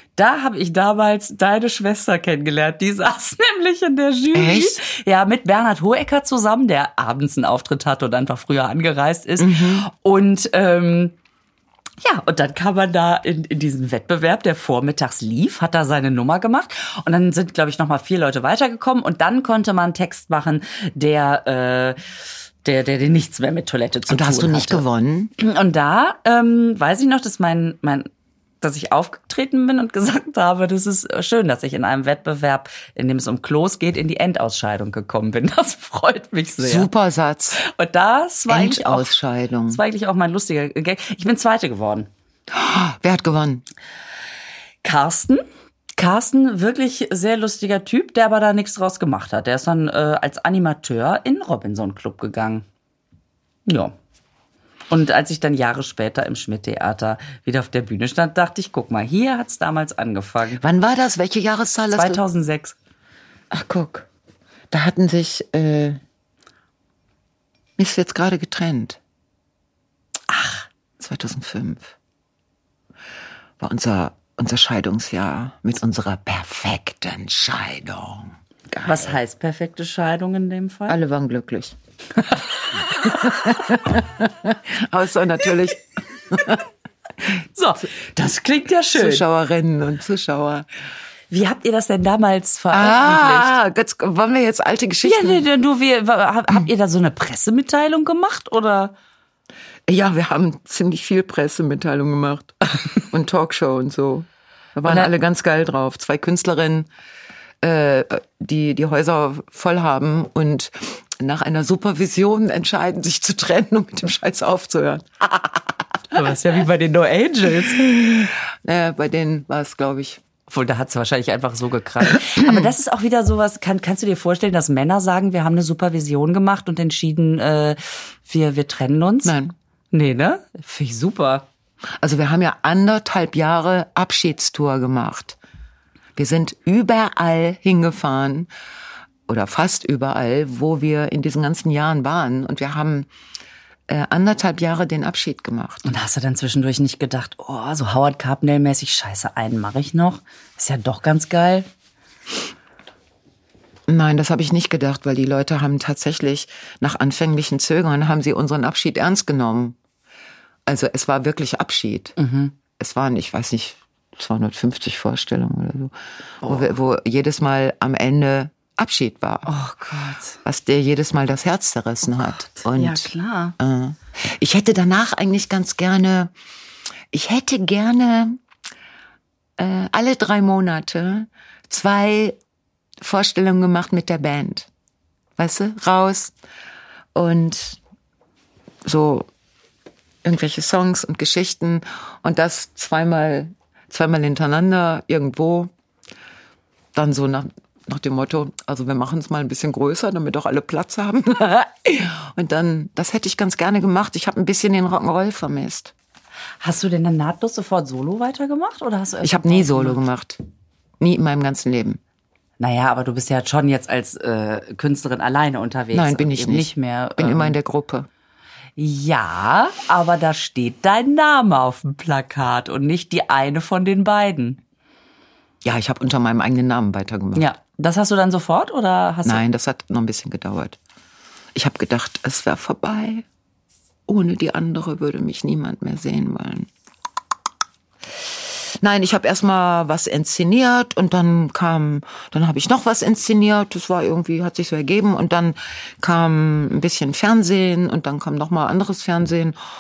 Da habe ich damals deine Schwester kennengelernt. Die saß nämlich in der Jury. Echt? Ja, mit Bernhard Hohecker zusammen, der abends einen Auftritt hatte und einfach früher angereist ist. Mhm. Und ähm, ja, und dann kam man da in, in diesen Wettbewerb, der vormittags lief, hat da seine Nummer gemacht. Und dann sind, glaube ich, nochmal vier Leute weitergekommen. Und dann konnte man einen Text machen, der, äh, der, der, der nichts mehr mit Toilette zu Und tun da hast du nicht hatte. gewonnen? Und da ähm, weiß ich noch, dass mein, mein dass ich aufgetreten bin und gesagt habe, das ist äh, schön, dass ich in einem Wettbewerb, in dem es um Klos geht, in die Endausscheidung gekommen bin. Das freut mich sehr. Super Satz. Und das war eigentlich auch, Endausscheidung. das war eigentlich auch mein lustiger Gag. Ich bin Zweite geworden. Wer hat gewonnen? Carsten. Carsten, wirklich sehr lustiger Typ, der aber da nichts draus gemacht hat. Der ist dann äh, als Animateur in Robinson Club gegangen. Ja. Und als ich dann Jahre später im Schmidt-Theater wieder auf der Bühne stand, dachte ich, guck mal, hier hat's damals angefangen. Wann war das? Welche Jahreszahl? hast du- 2006. Ach guck, da hatten sich äh, ist jetzt gerade getrennt. Ach, 2005 war unser unser Scheidungsjahr mit unserer perfekten Scheidung. Was heißt perfekte Scheidung in dem Fall? Alle waren glücklich. Außer natürlich So, das klingt ja schön. Zuschauerinnen und Zuschauer. Wie habt ihr das denn damals veröffentlicht? Ah, jetzt, wollen wir jetzt alte Ja, ne. Geschichten? nee, nee, du, wir, hab- habt ihr da so eine Pressemitteilung gemacht oder? Ja, wir haben ziemlich viel Pressemitteilung gemacht und Talkshow und so. Da waren Und dann- alle ganz geil drauf. Zwei Künstlerinnen, äh, die die Häuser voll haben und nach einer Supervision entscheiden, sich zu trennen und mit dem Scheiß aufzuhören. Das ist ja wie bei den No Angels. Äh, bei denen war es, glaube ich. Obwohl, da hat's wahrscheinlich einfach so gekrankt. Aber das ist auch wieder sowas, kann, kannst du dir vorstellen, dass Männer sagen, wir haben eine Supervision gemacht und entschieden, äh, wir, wir trennen uns? Nein. Nee, ne? Finde ich super. Also wir haben ja anderthalb Jahre Abschiedstour gemacht. Wir sind überall hingefahren oder fast überall, wo wir in diesen ganzen Jahren waren. Und wir haben äh, anderthalb Jahre den Abschied gemacht. Und hast du dann zwischendurch nicht gedacht, oh, so Howard Carpendale-mäßig, scheiße, einen mache ich noch. Ist ja doch ganz geil. Nein, das habe ich nicht gedacht, weil die Leute haben tatsächlich nach anfänglichen Zögern haben sie unseren Abschied ernst genommen. Also es war wirklich Abschied. Es waren, ich weiß nicht, 250 Vorstellungen oder so, wo, wir, wo jedes Mal am Ende Abschied war, Oh Gott. was dir jedes Mal das Herz zerrissen hat. Und ja, klar. Äh, ich hätte danach eigentlich ganz gerne, ich hätte gerne äh, alle drei Monate zwei Vorstellungen gemacht mit der Band. Weißt du, raus und so irgendwelche Songs und Geschichten und das zweimal, zweimal hintereinander irgendwo. Dann so nach, nach dem Motto, also wir machen es mal ein bisschen größer, damit auch alle Platz haben. und dann, das hätte ich ganz gerne gemacht. Ich habe ein bisschen den Rock'n'Roll vermisst. Hast du denn dann nahtlos sofort Solo weitergemacht oder hast du erst Ich habe nie Solo gemacht. Nie in meinem ganzen Leben. Naja, aber du bist ja schon jetzt als äh, Künstlerin alleine unterwegs. Nein, bin und ich eben nicht. nicht mehr. Bin ähm, immer in der Gruppe. Ja, aber da steht dein Name auf dem Plakat und nicht die eine von den beiden. Ja, ich habe unter meinem eigenen Namen weitergemacht. Ja, das hast du dann sofort oder hast Nein, das hat noch ein bisschen gedauert. Ich habe gedacht, es wäre vorbei. Ohne die andere würde mich niemand mehr sehen wollen. Nein, ich habe erst mal was inszeniert und dann kam, dann habe ich noch was inszeniert. Das war irgendwie, hat sich so ergeben und dann kam ein bisschen Fernsehen und dann kam noch mal anderes Fernsehen